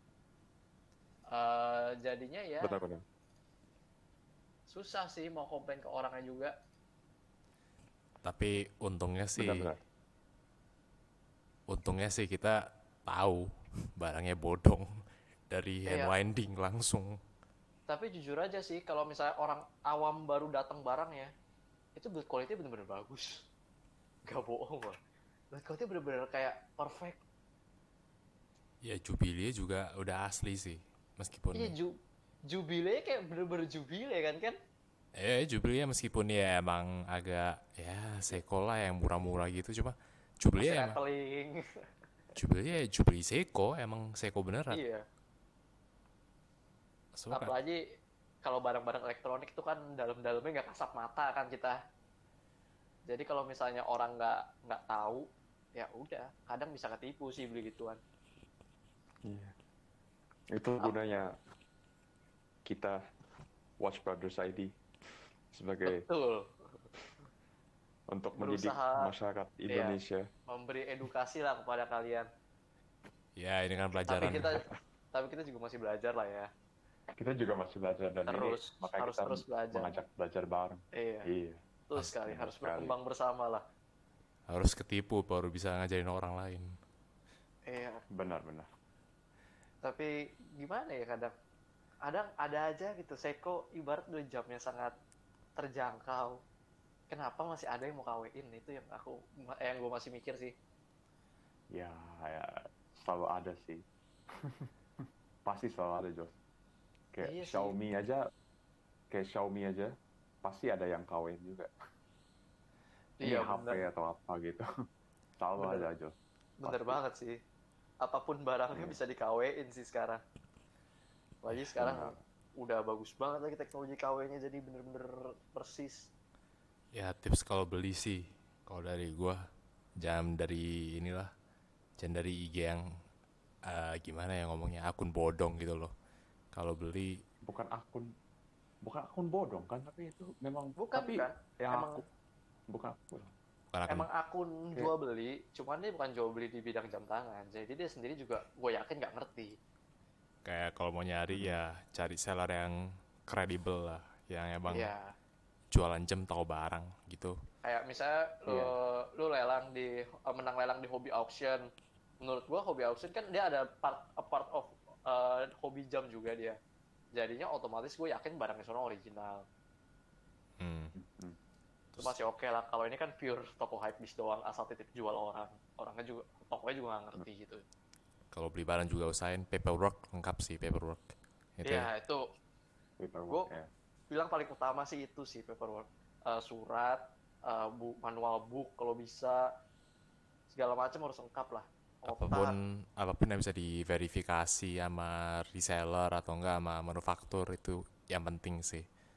Uh, jadinya ya Benar-benar. susah sih mau komplain ke orangnya juga tapi untungnya sih Benar-benar. untungnya sih kita tahu barangnya bodong dari hand Iya. winding langsung tapi jujur aja sih kalau misalnya orang awam baru datang barang ya itu build quality bener-bener bagus gak bohong lah Blackoutnya bener-bener kayak perfect. Ya Jubilee juga udah asli sih. Meskipun Iya ju jubile kayak bener-bener jubile kan kan? Eh, Jubilee meskipun ya emang agak ya Seiko lah yang murah-murah gitu cuma Jubilee emang. Jubilee ya Jubilee Seiko emang Seiko beneran. iya. So, Apalagi kalau barang-barang elektronik itu kan dalam-dalamnya nggak kasat mata kan kita. Jadi kalau misalnya orang nggak nggak tahu, ya udah, kadang bisa ketipu sih beli gituan. Iya. Itu gunanya kita Watch Brothers ID sebagai Betul. untuk mendidik Berusaha- masyarakat iya. Indonesia. Memberi edukasi lah kepada kalian. ya ini kan Tapi pelajaran. kita tapi kita juga masih belajar lah ya. Kita juga masih belajar dan Terus, ini makanya harus kita terus belajar. mengajak belajar bareng. Iya. Iya. Pasti, sekali, harus sekali. berkembang bersama lah. Harus ketipu baru bisa ngajarin orang lain. Iya. Benar-benar. Tapi gimana ya kadang kadang ada aja gitu Seiko ibarat udah jamnya sangat terjangkau kenapa masih ada yang mau kawin itu yang aku yang gue masih mikir sih Ya, ya selalu ada sih. pasti selalu ada Jos. Kayak Iya sih. Xiaomi aja, kayak Xiaomi aja, pasti ada yang kawin juga. Ini Iya, HP bener. atau apa gitu. selalu Bener. ada Jos. bener Pasti. banget sih apa pun barangnya Iya. bisa dikawin sih sekarang lagi sekarang udah bagus banget lagi teknologi KW-nya jadi bener-bener persis Ya tips kalau beli sih kalau dari gua jangan dari inilah jangan dari IG yang eh, gimana ya ngomongnya akun bodong gitu loh. Kalau beli Bukan akun, bukan akun bodong kan, tapi itu memang bukan tapi kan yang Emang- aku bukan akun. bukan akun emang akun jual beli cuman dia bukan jual beli di bidang jam tangan jadi dia sendiri juga gue yakin nggak ngerti kayak kalau mau nyari ya cari seller yang kredibel lah, yang emang Iya. jualan jam tahu barang gitu. kayak misalnya lu, Iya. lu lelang di eh, menang lelang di hobby auction menurut gua hobby auction kan dia ada part a part of eh, hobi jam juga dia jadinya otomatis gue yakin barangnya sono original Hmm. Hmm. itu masih oke lah kalau ini kan pure toko hypebeast doang asal titip jual orang orangnya juga tokonya juga nggak ngerti gitu Kalau beli barang juga usahain paperwork lengkap sih paperwork. Itu ya. Iya itu Paperwork, Gua- ya. bilang paling utama sih itu sih paperwork Eh, surat eh, bu manual book kalau bisa segala macam harus lengkap lah Otak. apa pun apa pun yang bisa diverifikasi sama reseller atau enggak sama manufaktur itu yang penting sih